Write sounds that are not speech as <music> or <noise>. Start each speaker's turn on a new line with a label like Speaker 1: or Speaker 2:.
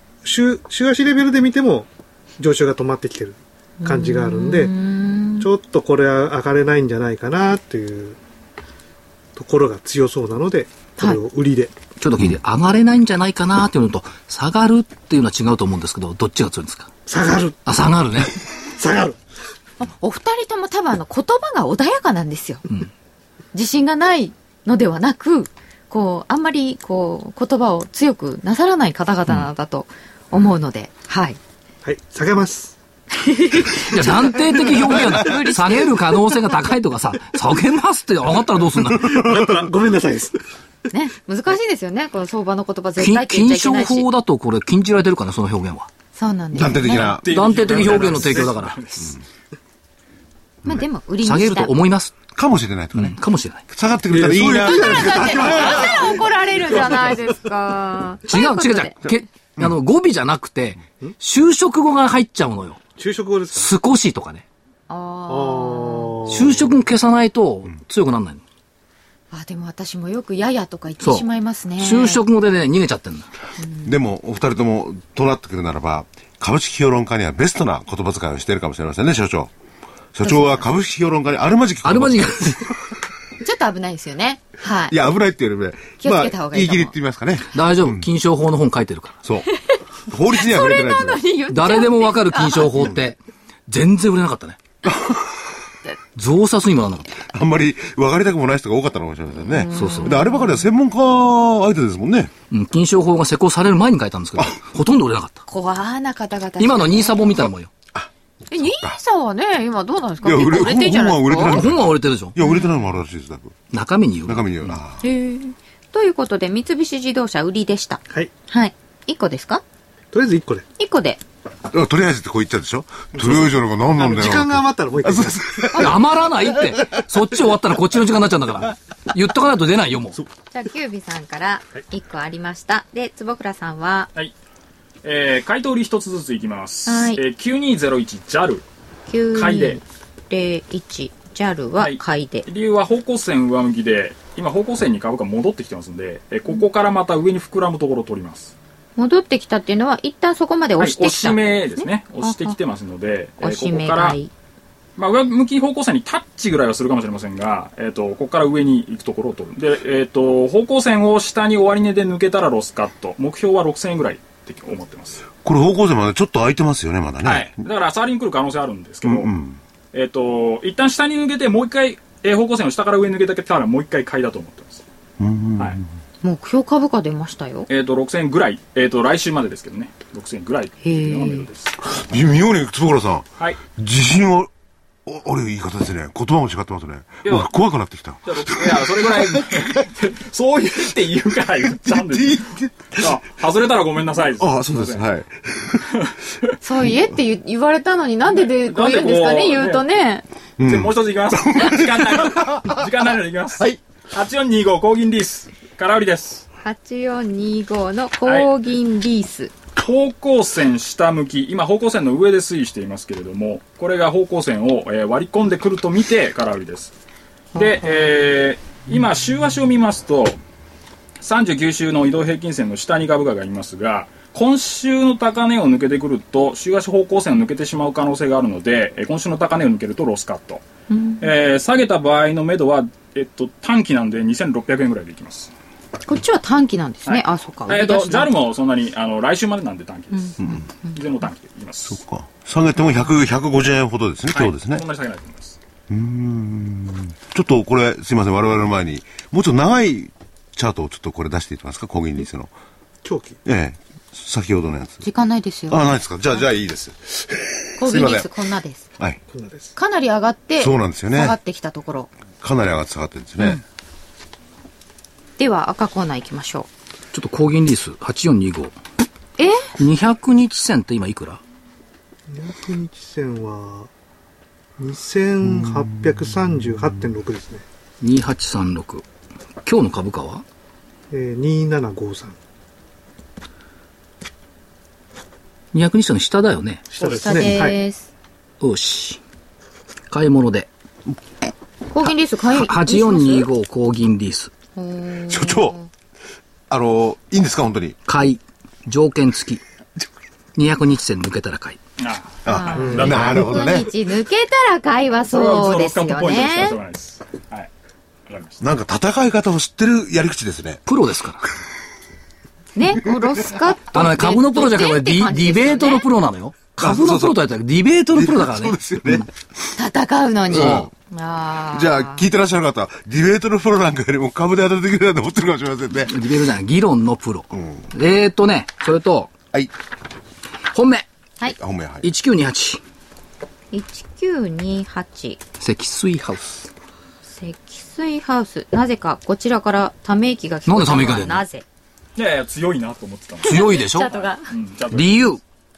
Speaker 1: 週、週足レベルで見ても上昇が止まってきてる感じがあるんで、ちょっとこれは上がれないんじゃないかなっていうところが強そうなので、これを売りで。
Speaker 2: ちょっと聞いて、上がれないんじゃないかなっていうのと、下がるっていうのは違うと思うんですけど、どっちが強いんですか
Speaker 1: 下がる
Speaker 2: あ、下がるね。
Speaker 1: 下がる
Speaker 3: お二人とも多分あの言葉が穏やかなんですよ。自信がないのではなく、こう、あんまりこう、言葉を強くなさらない方々なんだと思うので、はい。
Speaker 1: はい、下げます。
Speaker 2: <laughs> いや、断定的表現は、下げる可能性が高いとかさ、下げますって上がったらどうすんだ
Speaker 1: だったらごめんなさいです。
Speaker 3: ね、難しいですよね、この相場の言葉絶
Speaker 2: 禁
Speaker 3: 対って言っち
Speaker 2: 禁
Speaker 3: ゃいけ
Speaker 2: 書
Speaker 3: ないし
Speaker 2: 法。だとこれ禁じられてるかな、その表現は。
Speaker 3: そうなんです、ね。
Speaker 4: 断定的な。
Speaker 2: 断定的表現の提供だから。
Speaker 3: まあでも、売りに
Speaker 2: 下げ
Speaker 3: し
Speaker 2: る
Speaker 3: た。
Speaker 2: と思います。
Speaker 4: かもしれないとかね。
Speaker 2: かもしれない。
Speaker 4: 下がってくれたらいいな。
Speaker 3: 怒られるじゃないですか。
Speaker 2: 違う、違う、違う。けあの、語尾じゃなくて、就職語が入っちゃうのよ。
Speaker 1: 昼食後ですか
Speaker 2: 少しとかね。
Speaker 3: あ
Speaker 1: あ
Speaker 2: 就職も消さないと強くならないの。
Speaker 3: あ。あ、でも私もよくややとか言って
Speaker 2: そう
Speaker 3: しまいますね。
Speaker 2: 就職語でね、逃げちゃって <laughs> んだ。
Speaker 4: でも、お二人とも、となってくるならば、株式評論家にはベストな言葉遣いをしているかもしれませんね、所長。所長は株式評論家にあるまじき言葉
Speaker 2: あるまじが。
Speaker 3: ちょっと危ないですよね。はい
Speaker 4: い。や、危ないっていうより
Speaker 3: 気
Speaker 4: も、
Speaker 3: をつ
Speaker 4: まあ
Speaker 3: けた方、がいい
Speaker 4: 言い
Speaker 3: と思う
Speaker 4: 切りって言いますかね。
Speaker 2: <laughs> 大丈夫。禁書法の本書いてるから。
Speaker 4: そう。法律には触れてない
Speaker 3: <laughs>
Speaker 4: ですよ。
Speaker 2: 誰でもわかる禁書法って、全然売れなかったね。増刷にもならなかった。
Speaker 4: あんまり分かりたくもない人が多かったのかもしれませんね。
Speaker 2: そうそう
Speaker 4: であればかりは専門家相手ですもんね。
Speaker 2: うん、金賞法が施行される前に書いたんですけど、ほとんど売れなかった。
Speaker 3: 怖な方々。
Speaker 2: 今のニーサボみたいなもんよ。
Speaker 3: え、兄さんはね、今どうなんですか
Speaker 4: いや
Speaker 3: 結構
Speaker 4: 売れ
Speaker 3: 売れてんじゃないです
Speaker 4: 本は
Speaker 3: か
Speaker 4: 売れて
Speaker 2: 本は売れてるでしょ
Speaker 4: いや、売れてないのもあるらしいです、だいぶ
Speaker 2: 中身による。
Speaker 4: 中身には。あ
Speaker 3: へえということで、三菱自動車売りでした。
Speaker 1: はい。
Speaker 3: はい。1個ですか
Speaker 1: とりあえず1個で。
Speaker 3: ?1 個で。
Speaker 4: あとりあえずってこう言っちゃうでしょとりあえずなんか何なんだよ。
Speaker 1: 時間が余ったらもう1個。
Speaker 4: あそうそう
Speaker 2: 余らないって。そっち終わったらこっちの時間になっちゃうんだから。言っとかないと出ないよ、もう。
Speaker 3: じゃあ、キュービさんから1個ありました。で、坪倉さんは、
Speaker 5: はい。えー、回答売り一つずついきます。
Speaker 3: はい
Speaker 5: えー、9201 JAL。買いで
Speaker 3: 9201、JAL は買いで。
Speaker 5: 理由は方向線上向きで、今方向線に株価戻ってきてますんで、えーここからまた上に膨らむところを取ります。
Speaker 3: 戻ってきたっていうのは、一旦そこまで
Speaker 5: は
Speaker 3: 押
Speaker 5: い
Speaker 3: し、て
Speaker 5: 押
Speaker 3: きた。
Speaker 5: し目ですね。
Speaker 3: ん
Speaker 5: 押してきてますので、えー
Speaker 3: 押し目
Speaker 5: ここから
Speaker 3: 買い。
Speaker 5: まあ、上向き方向線にタッチぐらいはするかもしれませんが、えっとここから上に行くところを取るで、えっと方向線を下に終値で抜けたらロスカット目標は6000円ぐらいって思ってます、
Speaker 4: これ方向性までちょっと空いてますよね、まだね。
Speaker 5: はい、だからサーリン来る可能性あるんですけ
Speaker 4: う
Speaker 5: ど、
Speaker 4: んうん。
Speaker 5: えっと一旦下に抜けてもう一回、えー方向線を下から上に抜けたらもう一回買いだと思ってます、
Speaker 4: うん
Speaker 5: はい
Speaker 3: 目標株価出ましたよ。
Speaker 5: えっと6000円ぐらい、えっと来週までですけどね6000円ぐらいっていうのが目処です
Speaker 4: 妙に、坪倉さん、
Speaker 5: はい
Speaker 4: 自信は、おある言い方ですね。言葉も違ってますね。
Speaker 5: いや
Speaker 4: なんか怖くなってきた。
Speaker 5: じゃあ6000いやそれぐらい <laughs> そう言って言うから言っちゃうんですあ外れたらごめんなさい
Speaker 4: ああ、そうです。はい。
Speaker 3: そう言えって言言われたのになんででこう言うんですかね、
Speaker 5: な
Speaker 3: 言
Speaker 5: ん
Speaker 3: う
Speaker 5: でことう
Speaker 3: ね。
Speaker 5: じゃあもう一ついき
Speaker 4: <laughs>
Speaker 5: ます。時間ない。時間ないのでいきます。はい。8425高銀リース。空売りです。
Speaker 3: 8425の高銀リース。
Speaker 5: 方向線下向き。今方向線の上で推移していますけれども、これが方向線を、えー割り込んでくると見て空売りです。で、えー今週足を見ますと、39週の移動平均線の下に株価がいますが、今週の高値を抜けてくると、週足方向線を抜けてしまう可能性があるので、えー今週の高値を抜けるとロスカット。えー下げた場合の目処は、えっと、短期なんで2600円ぐらいでいきます。
Speaker 3: こっちは短期なんですね。
Speaker 5: はい
Speaker 3: あ、そっか。
Speaker 5: えっと、
Speaker 3: 売り出しなん
Speaker 5: JAL
Speaker 3: だ
Speaker 5: もそんなに、あの、来週までなんで短期です。いずれも短期でいきます。
Speaker 4: そっか。下げても100、150円ほどですね、
Speaker 5: はい
Speaker 4: 今日ですね
Speaker 5: そん。なに下げないと思います。
Speaker 4: ちょっとこれ、すいません、我々の前に、もうちょっと長いチャートをちょっとこれ出していきますか、高銀率の。
Speaker 1: 長期。
Speaker 4: ええ、先ほどのやつ。
Speaker 3: 時間ないですよ。
Speaker 4: あ、ないですか。じゃあ、じゃあいいです。
Speaker 3: 高
Speaker 4: すい
Speaker 3: 銀
Speaker 4: ま
Speaker 3: リ
Speaker 4: せん
Speaker 3: ースこんなです。
Speaker 4: はい。
Speaker 1: こんなです。
Speaker 3: かなり上がって、
Speaker 4: そうなんですよね
Speaker 3: 下がってきたところ。
Speaker 4: かなり上がって下がってるんですね。
Speaker 3: では赤コーナー行きましょ
Speaker 2: ちょっと高銀リース8425。
Speaker 3: う。え
Speaker 2: 200日線って今いくら
Speaker 1: 200日線は、2838.6ですね。
Speaker 2: ?2836。今日の株価は
Speaker 1: えー、2753。
Speaker 2: 200日線の下だよね。
Speaker 1: 下です
Speaker 3: 下
Speaker 1: ね。はい。
Speaker 3: です。
Speaker 2: よし。買い物で。
Speaker 3: 高銀リース買い。
Speaker 2: 8425高銀リース。
Speaker 4: 所長、あの、いいんですか、本当に。
Speaker 2: 買い。条件付き。200日線抜けたら買い。
Speaker 5: あ
Speaker 4: あ、
Speaker 5: ダメ
Speaker 4: なるほどね
Speaker 3: 1。日抜けたら買いはそうですよ
Speaker 5: ロスカットポイントですからしょう
Speaker 3: ね。
Speaker 5: がないです。はい。わかりました。
Speaker 4: なんか戦い方を知ってるやり口ですね。
Speaker 2: プロですから。
Speaker 3: ね、ロスカット。
Speaker 2: あのね、株のプロじゃなくて、ディディベートのプロなのよ。株のプロとやったら、ディベートのプロだからね。
Speaker 4: そうですよね。
Speaker 3: 戦うのに。
Speaker 4: ん
Speaker 3: あー
Speaker 4: じゃあ、聞いてらっしゃる方、ディベートのプロなんかよりも株で当たってくれなんて思ってるかもしれませんね。
Speaker 2: ディベートじゃない、議論のプロ。えーとね、それと、
Speaker 4: はい。
Speaker 2: 本命、
Speaker 4: あ、本命、はい。
Speaker 2: 1928、
Speaker 3: 1928
Speaker 2: 積水ハウス。
Speaker 3: 積水ハウスなぜかこちらからため息が聞こえたの
Speaker 2: なんで
Speaker 3: は
Speaker 2: ため息が出るの
Speaker 3: なぜ
Speaker 5: いやいや、強いなと思ってたんで。
Speaker 2: 強いでしょ
Speaker 3: チャートが
Speaker 5: うん、ちゃんと。
Speaker 2: 理由。